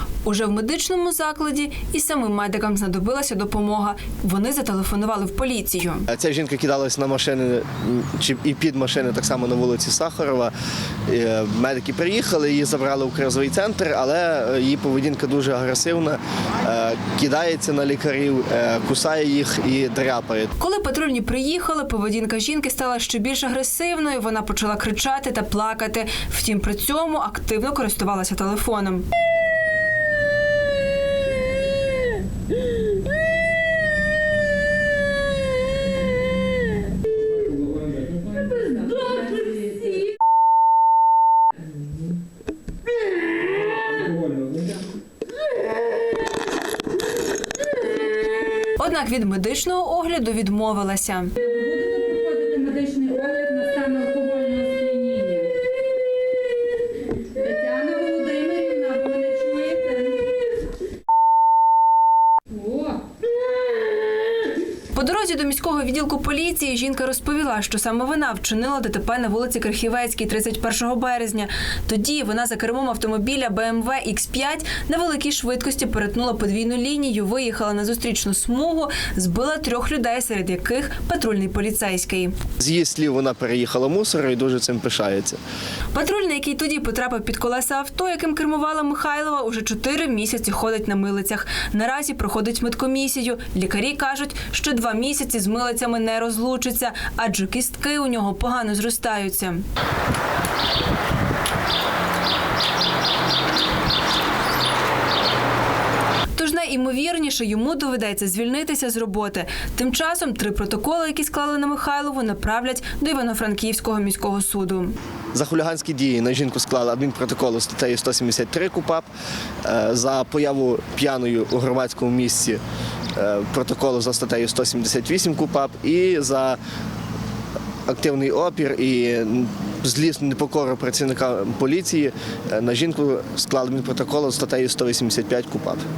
Уже в медичному закладі і самим медикам знадобилася допомога. Вони зателефонували в поліцію. Ця жінка кидалась на машини чи і під машини так само на вулиці Сахарова. Е, Медики приїхали, її забрали в кризовий центр, але е, її поведінка дуже агресивна. Е, Кидається на лікарів, кусає їх і дряпає. Коли патрульні приїхали, поведінка жінки стала ще більш агресивною. Вона почала кричати та плакати. Втім, при цьому активно користувалася телефоном. Однак від медичного огляду відмовилася. Будете проходити медичний огляд По дорозі до міського відділку поліції жінка розповіла, що саме вона вчинила ДТП на вулиці Крихівецькій 31 березня. Тоді вона за кермом автомобіля BMW X5 на великій швидкості перетнула подвійну лінію, виїхала на зустрічну смугу, збила трьох людей, серед яких патрульний поліцейський. З її слів вона переїхала мусор і дуже цим пишається. Патрульний, який тоді потрапив під колеса авто, яким кермувала Михайлова, уже чотири місяці ходить на милицях. Наразі проходить медкомісію. Лікарі кажуть, що два місяці з милицями не розлучиться, адже кістки у нього погано зростаються. Тож найімовірніше йому доведеться звільнитися з роботи. Тим часом три протоколи, які склали на Михайлову, направлять до Івано-Франківського міського суду. За хуліганські дії на жінку склали адмінпротокол у статтею 173 КУПАП. Е, За появу п'яною у громадському місці протоколу за статтею 178 КУПАП і за активний опір і злісну непокору працівника поліції е, на жінку склали протоколу за статтею 185 КУПАП.